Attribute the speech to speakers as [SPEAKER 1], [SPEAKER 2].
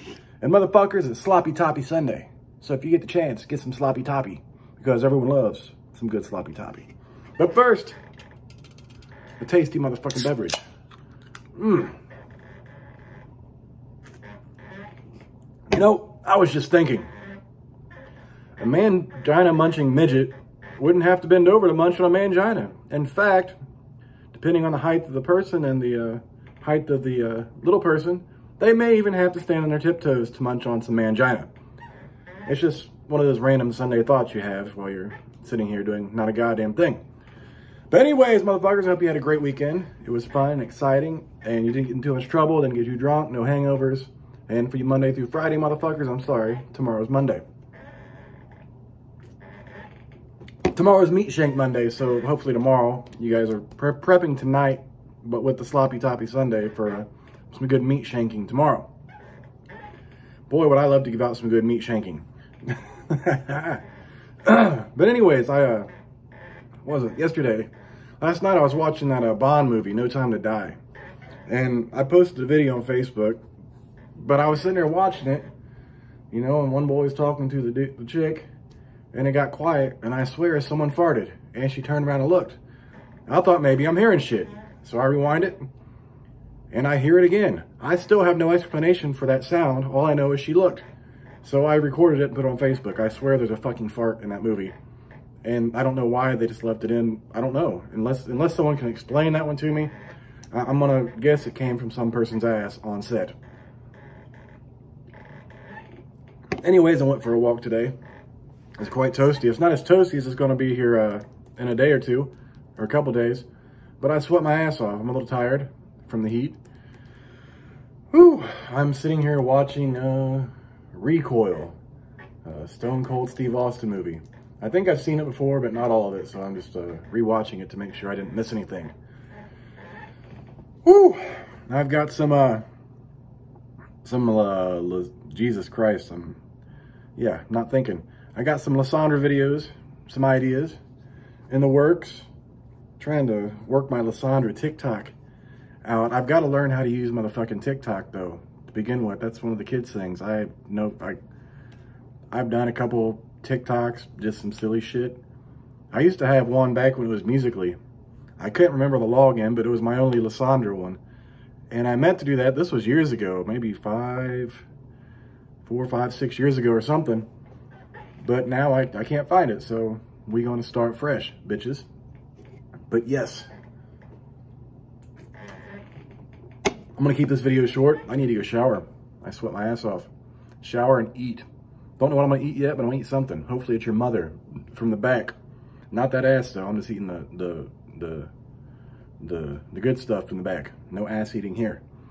[SPEAKER 1] And motherfuckers, it's Sloppy Toppy Sunday. So if you get the chance, get some Sloppy Toppy. Because everyone loves some good Sloppy Toppy. But first, a tasty motherfucking beverage. Mmm. You know, I was just thinking. A mangina munching midget wouldn't have to bend over to munch on a mangina. In fact, depending on the height of the person and the uh, height of the uh, little person, they may even have to stand on their tiptoes to munch on some mangina. It's just one of those random Sunday thoughts you have while you're sitting here doing not a goddamn thing. But anyways, motherfuckers, I hope you had a great weekend. It was fun and exciting, and you didn't get in too much trouble, didn't get too drunk, no hangovers. And for you Monday through Friday motherfuckers, I'm sorry, tomorrow's Monday. Tomorrow's Meat Shank Monday, so hopefully tomorrow you guys are pre prepping tonight, but with the Sloppy Toppy Sunday for uh, some good meat shanking tomorrow. Boy, would I love to give out some good meat shanking. but anyways, I, uh, was it, yesterday, last night I was watching that uh, Bond movie, No Time to Die. And I posted a video on Facebook, but I was sitting there watching it, you know, and one boy was talking to the, the chick, and it got quiet, and I swear someone farted, and she turned around and looked. I thought maybe I'm hearing shit. So I rewind it, and I hear it again. I still have no explanation for that sound. All I know is she looked. So I recorded it and put it on Facebook. I swear there's a fucking fart in that movie. And I don't know why they just left it in. I don't know. Unless unless someone can explain that one to me, I'm going to guess it came from some person's ass on set. Anyways, I went for a walk today. It's quite toasty. It's not as toasty as it's going to be here uh, in a day or two, or a couple days. But I sweat my ass off. I'm a little tired from the heat. Whew. I'm sitting here watching uh, Recoil, uh, Stone Cold Steve Austin movie. I think I've seen it before, but not all of it, so I'm just uh, rewatching it to make sure I didn't miss anything. Whew. I've got some, uh, some, uh, Jesus Christ, I'm, yeah, not thinking. I got some Lysandra videos, some ideas in the works. Trying to work my Lysandra TikTok out. I've got to learn how to use motherfucking TikTok though, to begin with. That's one of the kids' things. I know, I, I've done a couple TikToks, just some silly shit. I used to have one back when it was Musical.ly. I couldn't remember the login, but it was my only Lysandra one. And I meant to do that, this was years ago, maybe five, four, five, six years ago or something. But now I, I can't find it, so we gonna start fresh, bitches. But yes, I'm gonna keep this video short. I need to go shower. I sweat my ass off. Shower and eat. Don't know what I'm gonna eat yet, but I'm gonna eat something. Hopefully it's your mother from the back. Not that ass though. I'm just eating the the the the the good stuff from the back. No ass eating here.